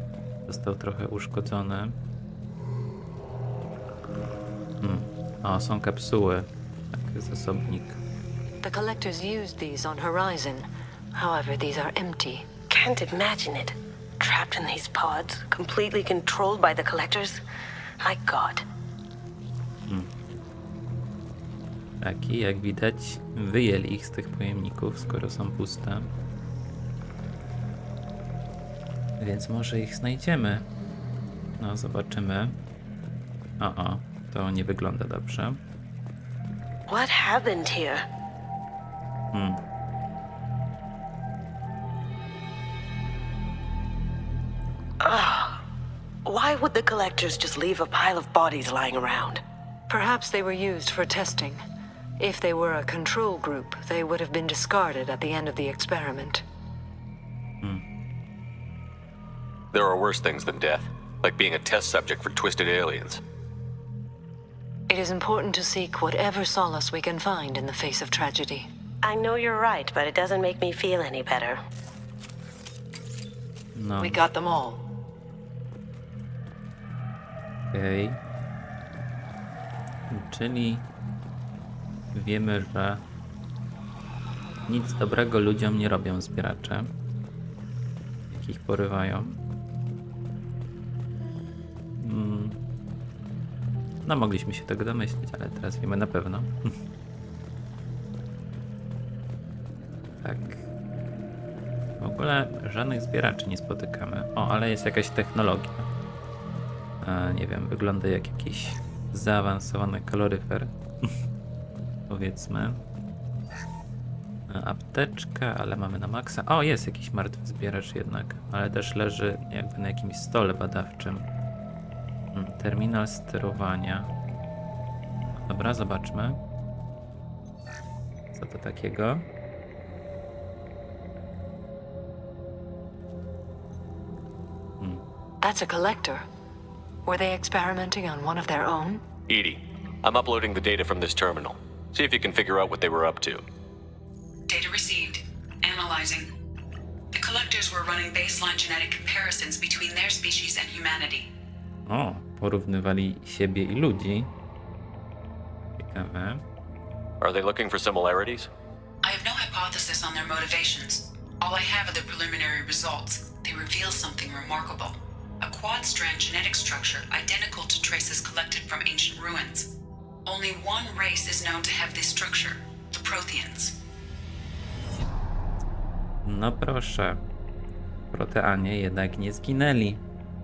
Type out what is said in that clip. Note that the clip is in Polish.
został trochę uszkodzony. Hmm. O, są kapsuły. Tak, zasobnik. The collectors used these on Horizon. However, these are empty. Can't imagine it. Trapped in these pods, completely controlled by the collectors. My god. Taki, jak widać, wyjęli ich z tych pojemników, skoro są puste. Więc może ich znajdziemy. No, zobaczymy. O, o, to nie wygląda dobrze. What happened here? Ah, why would the collectors just leave a pile of bodies lying around? Perhaps they were used for testing. If they were a control group, they would have been discarded at the end of the experiment. There are worse things than death, like being a test subject for twisted aliens. It is important to seek whatever solace we can find in the face of tragedy. I know you're right, but it doesn't make me feel any better. No, We got them all. okej. Czyli wiemy, że nic dobrego ludziom nie robią zbieracze. Jak ich porywają. No, mogliśmy się tego domyślić, ale teraz wiemy na pewno. tak. W ogóle żadnych zbieraczy nie spotykamy. O, ale jest jakaś technologia. E, nie wiem, wygląda jak jakiś zaawansowany kaloryfer. Powiedzmy. E, Apteczka, ale mamy na maksa. O, jest jakiś martwy zbieracz jednak, ale też leży jakby na jakimś stole badawczym. Terminal sterowania. Dobra, zobaczmy. Co to takiego? Hmm. That's a collector. Were they experimenting on one of their own? Edie, I'm uploading the data from this terminal. See if you can figure out what they were up to. Data received. Analyzing. The collectors were running baseline genetic comparisons between their species and humanity. O, porównywali siebie i ludzi. Ciekawe. Are they looking for similarities? I have no hypothesis on their motivations. All I have are the preliminary results. They reveal something remarkable. A quad strand genetic structure identical to traces collected from ancient ruins. Only one race is known to have this structure the Protheans. No proszę. Proteanie jednak nie zginęli.